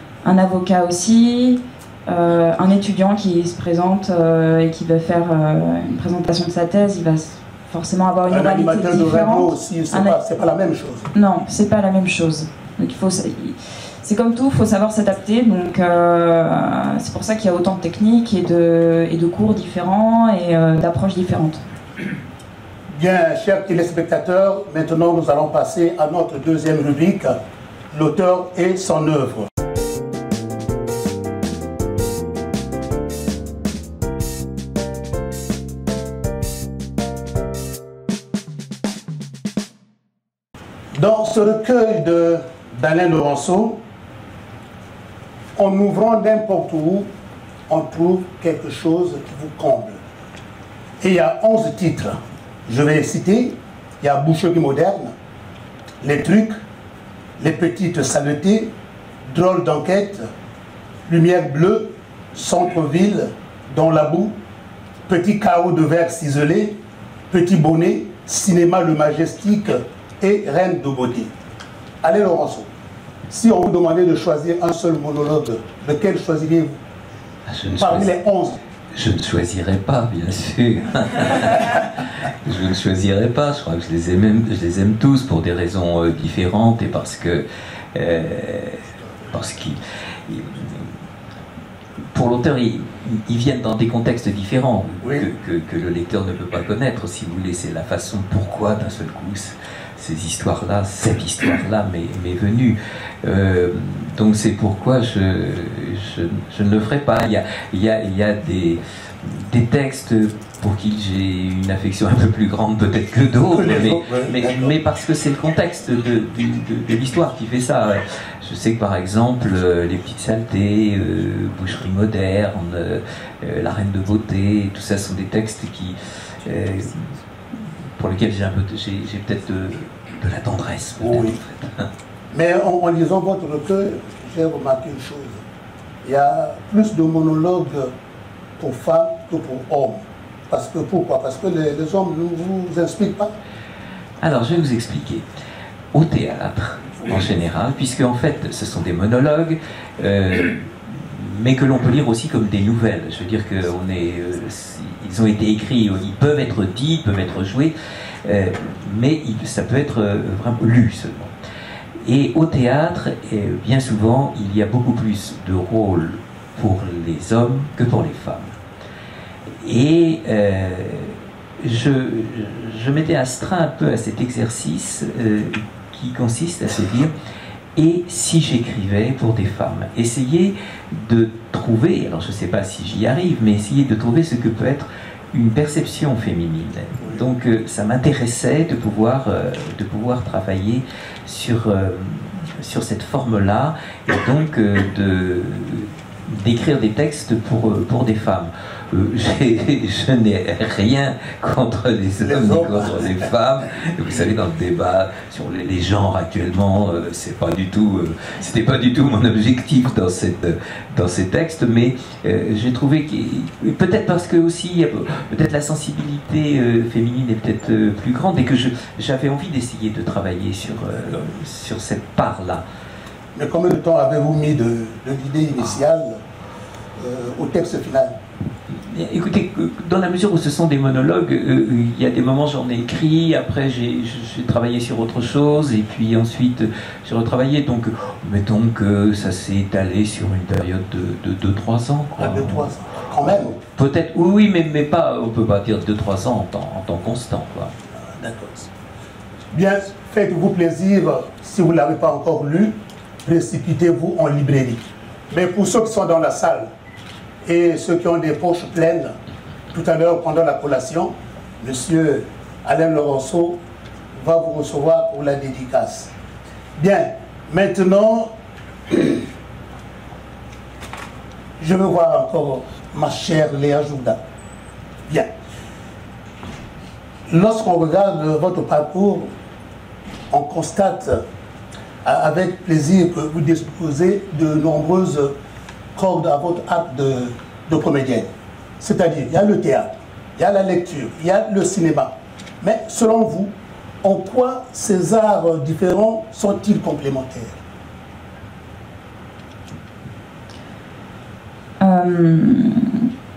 un avocat aussi, euh, un étudiant qui se présente et qui veut faire une présentation de sa thèse, il va forcément avoir une Un oralité animateur de différente. aussi, c'est Un pas, pas la même chose. Non, c'est pas la même chose. Donc il faut, c'est comme tout, il faut savoir s'adapter. Donc euh, c'est pour ça qu'il y a autant de techniques et de, et de cours différents et euh, d'approches différentes. Bien, chers téléspectateurs, maintenant nous allons passer à notre deuxième rubrique, l'auteur et son œuvre. Dans ce recueil d'Alain Laurenceau, en ouvrant n'importe où, on trouve quelque chose qui vous comble. Et il y a 11 titres. Je vais les citer. Il y a Boucherie moderne, Les trucs, Les petites saletés, Drôle d'enquête, Lumière bleue, Centre-ville, Dans la boue, Petit chaos de verre ciselé, Petit bonnet, Cinéma le majestique et Reine de beauté. Allez Laurenceau, si on vous demandait de choisir un seul monologue, lequel choisiriez-vous Ah, Je ne, Parmi choisis- les 11. je ne choisirai pas, bien sûr. je ne choisirai pas. Je crois que je les aime, je les aime tous pour des raisons euh, différentes et parce que. euh, parce qu'ils. ils- pour l'auteur, ils, ils viennent dans des contextes différents Oui. que, que- que le lecteur ne peut pas connaître, si vous voulez. C'est la façon pourquoi, d'un seul coup, ces histoires-là, cette histoire-là m'est venue. Euh, donc c'est pourquoi je, je, je ne le ferai pas. Il y a, il y a, il y a des, des textes pour qui j'ai une affection un peu plus grande peut-être que d'autres, mais, parce que c'est le contexte de, de- de- de l'histoire qui fait ça. Je sais que par exemple, euh, Les Petites Saletés, euh, Boucherie Moderne, La Reine de Beauté, tout ça sont des textes qui, pour j'ai j'ai peut-être de, la tendresse. Oui. Mais en, en lisant votre recueil, j'ai remarqué une chose. Il y a plus de monologues pour femmes que pour hommes. Parce que pourquoi? Parce que les, les hommes ne vous inspirent pas? Alors, je vais vous expliquer. Au théâtre, en général, puisque en fait, ce sont des monologues, euh, mais que l'on peut lire aussi comme des nouvelles. Je veux dire est, euh, ils ont été écrits, ils peuvent être dits, ils peuvent être joués, mais il- ça peut être euh, vraiment lu seulement. Et au théâtre, euh, bien souvent, il y a beaucoup plus de rôles pour les hommes que pour les femmes. Et euh, je, m'étais astreint un peu à cet exercice euh, qui consiste à se dire et si j'écrivais pour des femmes? Essayer de trouver, alors je ne sais pas si j'y arrive, mais essayer de trouver ce que peut être une perception féminine. Donc euh, ça m'intéressait de pouvoir, euh, de pouvoir travailler sur, euh, sur cette forme-là et donc de d'écrire des textes pour, pour des femmes. Euh, je n'ai rien contre les hommes ni contre les femmes. Vous savez, dans le débat sur les, genres actuellement, euh, c'est pas du tout, euh, c'était pas du tout mon objectif dans cette, dans ces textes, mais j'ai trouvé que peut-être parce que aussi peut-être la sensibilité féminine est peut-être plus grande et que j'avais envie d'essayer de travailler sur sur cette part-là. Mais combien de temps avez-vous mis de, de l'idée initiale au texte final? Écoutez, dans la mesure où ce sont des monologues, euh, il y a des moments j'en ai écrit, après j'ai travaillé sur autre chose, et puis ensuite j'ai retravaillé. Donc mettons que ça s'est étalé sur une période de 2-3 ans. Quoi. 2-3 ans, quand même Peut-être, oui, mais, mais pas, on peut pas dire 2-3 ans en temps, en temps constant. Ah, d'accord. Bien, faites-vous plaisir, si vous ne l'avez pas encore lu, précipitez-vous en librairie. Mais pour ceux qui sont dans la salle, et ceux qui ont des poches pleines, tout à l'heure, pendant la collation, Monsieur Alain Laurenceau va vous recevoir pour la dédicace. Bien, maintenant, je veux voir encore ma chère Léa Jouda. Bien. Lorsqu'on regarde votre parcours, on constate avec plaisir que vous disposez de nombreuses corde à votre acte de, de comédienne. C'est-à-dire, il y a le théâtre, il y a la lecture, il y a le cinéma. Mais selon vous, en quoi ces arts différents sont-ils complémentaires? Euh,